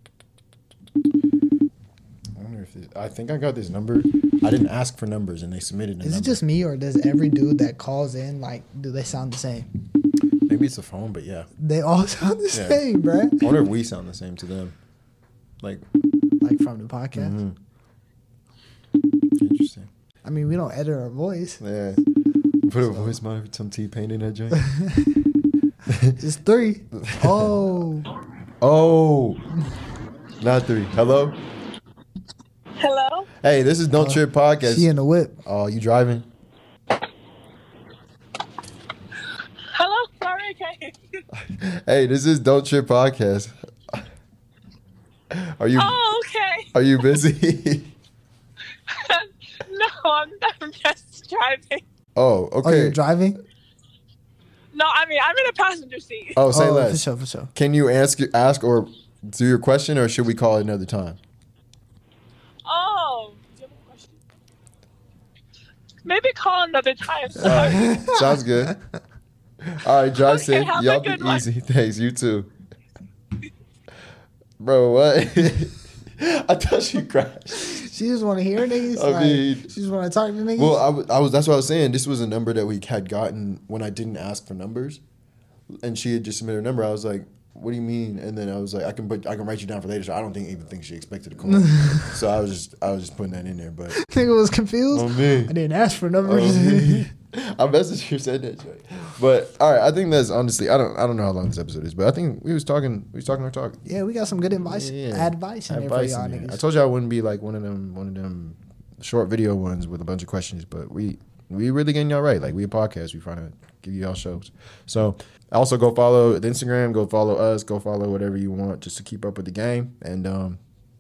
I wonder if this, I think I got this number. I didn't ask for numbers, and they submitted. A Is it number. just me, or does every dude that calls in like do they sound the same? maybe it's a phone? But yeah, They all sound the Yeah. same, bruh. I wonder if we sound the same to them. Like Like from the podcast. interesting. I mean, we don't edit our voice. Yeah. Put a voice mod for some T Pain in that joint. It's three. Oh, oh, not three. Hello. Hello? Hey, this is Don't Trip Podcast. she in the whip. Oh, you driving? Hello? Sorry, okay. Hey, this is Don't Trip Podcast. Are you Oh, okay. are you busy? no, I'm, I'm just driving. oh, Oh, you're okay. driving? No, I mean, I'm in a passenger seat. Oh, say oh, for less. sure, for sure. Can you ask ask or do your question, or should we call it another time? Oh. do you have a question? Maybe call another time. All right. Sounds good. All right, drive Okay, safe. have a Y'all be good one. easy. Thanks. You too. Bro, what? I thought you crashed. She just want to hear niggas. I like, mean- she just want to talk to niggas. Well, I, wa- I was. That's what I was saying. This was a number that we had gotten when I didn't ask for numbers, and she had just submitted a number. I was like, "What do you mean?" And then I was like, "I can put. I can write you down for later." So I don't think even think she expected a call. so I was just. I was just putting that in there. But nigga was confused. on me. I didn't ask for Oh. numbers. I messaged you said that shit. But all right, I think that's honestly I don't I don't know how long this episode is, but I think we was talking we was talking our talk. yeah, we got some good advice. Yeah. Advice in Advice there for y'all in there. niggas. I told you I wouldn't be like one of them one of them short video ones with a bunch of questions, but we we really getting y'all right. Like we a podcast, we trying to give y'all shows. So also go follow the Instagram, go follow us, go follow whatever you want just to keep up with the game. And um